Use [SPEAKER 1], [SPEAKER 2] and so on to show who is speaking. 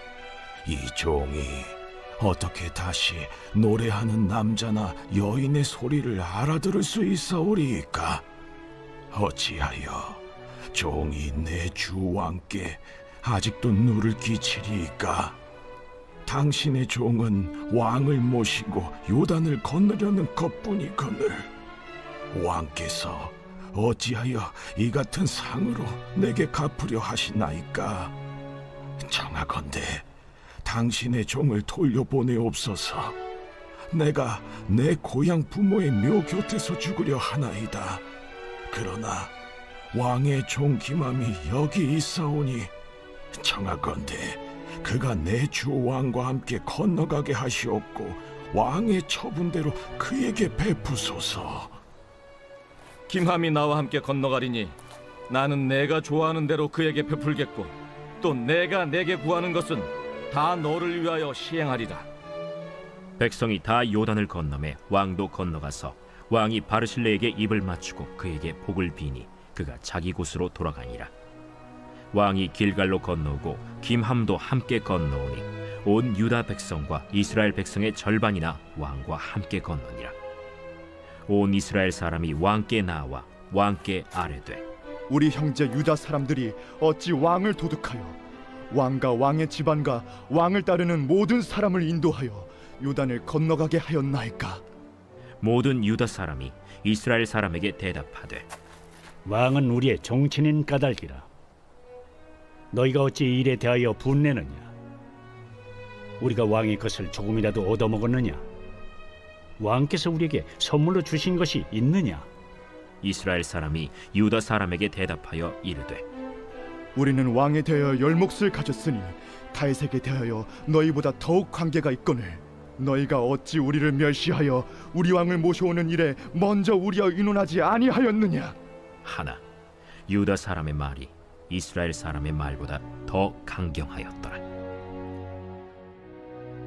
[SPEAKER 1] 이 종이 어떻게 다시 노래하는 남자나 여인의 소리를 알아들을 수 있사오리이까? 어찌하여 종이 내 주 왕께 아직도 누를 끼치리이까 당신의 종은 왕을 모시고 요단을 건너려는 것뿐이거늘. 왕께서 어찌하여 이 같은 상으로 내게 갚으려 하시나이까? 청하건대 당신의 종을 돌려보내옵소서. 내가 내 고향 부모의 묘 곁에서 죽으려 하나이다. 그러나 왕의 종 기맘이 여기 있사오니 청하건대 그가 내 주 왕과 함께 건너가게 하시옵고 왕의 처분대로 그에게 베푸소서.
[SPEAKER 2] 김함이 나와 함께 건너가리니 나는 내가 좋아하는 대로 그에게 베풀겠고 또 내가 내게 구하는 것은 다 너를 위하여 시행하리라.
[SPEAKER 3] 백성이 다 요단을 건너매 왕도 건너가서 왕이 바르실레에게 입을 맞추고 그에게 복을 비니 그가 자기 곳으로 돌아가니라 왕이 길갈로 건너오고 김함도 함께 건너오니 온 유다 백성과 이스라엘 백성의 절반이나 왕과 함께 건너니라. 온 이스라엘 사람이 왕께 나와 왕께 아뢰되
[SPEAKER 4] 우리 형제 유다 사람들이 어찌 왕을 도둑하여 왕과 왕의 집안과 왕을 따르는 모든 사람을 인도하여 요단을 건너가게 하였나이까?
[SPEAKER 3] 모든 유다 사람이 이스라엘 사람에게 대답하되
[SPEAKER 5] 왕은 우리의 정치인 까닭이라 너희가 어찌 이 일에 대하여 분내느냐? 우리가 왕의 것을 조금이라도 얻어먹었느냐? 왕께서 우리에게 선물로 주신 것이 있느냐?
[SPEAKER 3] 이스라엘 사람이 유다 사람에게 대답하여 이르되
[SPEAKER 4] 우리는 왕에 대하여 열몫을 가졌으니 다윗에게 대하여 너희보다 더욱 관계가 있거늘 너희가 어찌 우리를 멸시하여 우리 왕을 모셔오는 일에 먼저 우리와 의논하지 아니하였느냐?
[SPEAKER 3] 하나 유다 사람의 말이 이스라엘 사람의 말보다 더 강경하였더라.